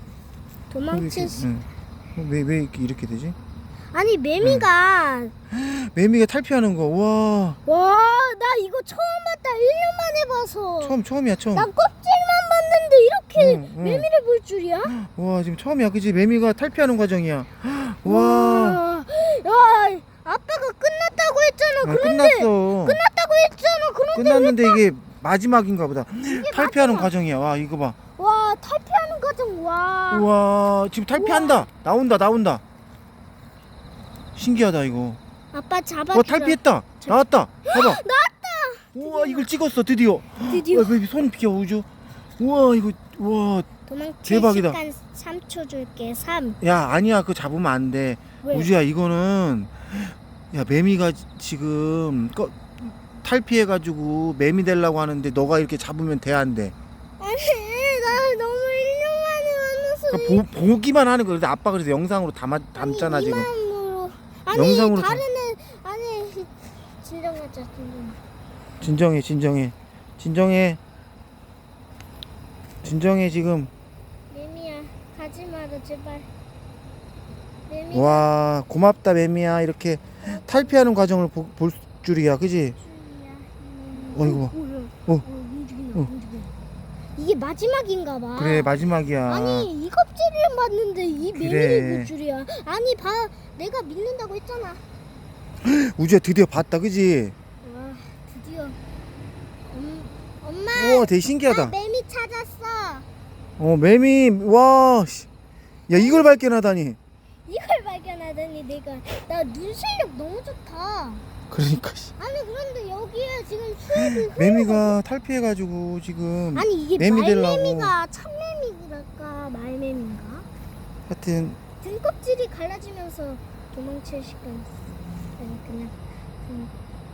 도망칠 수. 응. 어, 왜, 왜 이렇게, 이렇게 되지? 아니 매미가 매미가 탈피하는 거, 와. 와 나 이거 처음 봤다 1년 만에 봐서. 처음, 처음이야, 처음. 나 껍질만 봤는데 이렇게 응, 응. 매미를 볼 줄이야? 와, 지금 처음이야, 그지? 매미가 탈피하는 과정이야. 와. 와, 야 아빠가 끝났다고 했잖 아. 끝났어. 끝났다고 했잖아. 그런데 끝났는데 이게 마지막인가 보다. 탈피하는 과정이야. 와, 이거 봐. 와 탈피하는 과정 와. 우와, 지금 탈피한다. 나온다, 나온다. 신기하다, 이거. 아빠 잡아. 와, 탈피했다. 나왔다. 봐봐. 나왔다. 우와, 이걸 찍었어, 드디어. 드디어 와, 손 비켜, 우주. 우와, 이거, 우와. 대박이다. 시간 3초 줄게. 3. 야, 아니야. 그거 잡으면 안 돼. 왜? 우주야 이거는 야 매미가 지- 지금 꺼, 탈피해가지고 매미 되려고 하는데 너가 이렇게 잡으면 돼 안 돼? 아니 나 너무 1년 만에 만나서 그러니까 보, 보기만 하는 거 그래서 아빠 그래서 영상으로 담아, 담잖아 지금 이마음으로. 아니 영상으로 다른 애 아니 진정하자 진정. 진정해 진정해 진정해 진정해 지금 매미야 가지 마라 제발. 매미 와 고맙다 매미야 이렇게 탈피하는 과정을 보, 볼 줄이야 그지? 어, 이거 봐. 뭐야? 어. 어, 움직이나 어. 움직여. 이게 마지막인가 봐. 그래 마지막이야 아니 이 껍질을 봤는데 이 그래. 볼 줄이야. 아니 봐 내가 믿는다고 했잖아. 우주야 드디어 봤다 그지? 와 드디어 엄, 엄마 우와 되게 나 신기하다 매미 찾았어. 어 매미 와야 이걸 발견하다니 이걸 발견 하더니 내가 나 눈 실력 너무 좋다. 그러니까 씨. 아니 그런데 여기에 지금 수액이 매미가 탈피해가지고 지금 아니 이게 매미 되려고. 말매미가 참매미랄까 말매미인가? 하여튼 등껍질이 갈라지면서 도망칠 시간 아니 그냥 그냥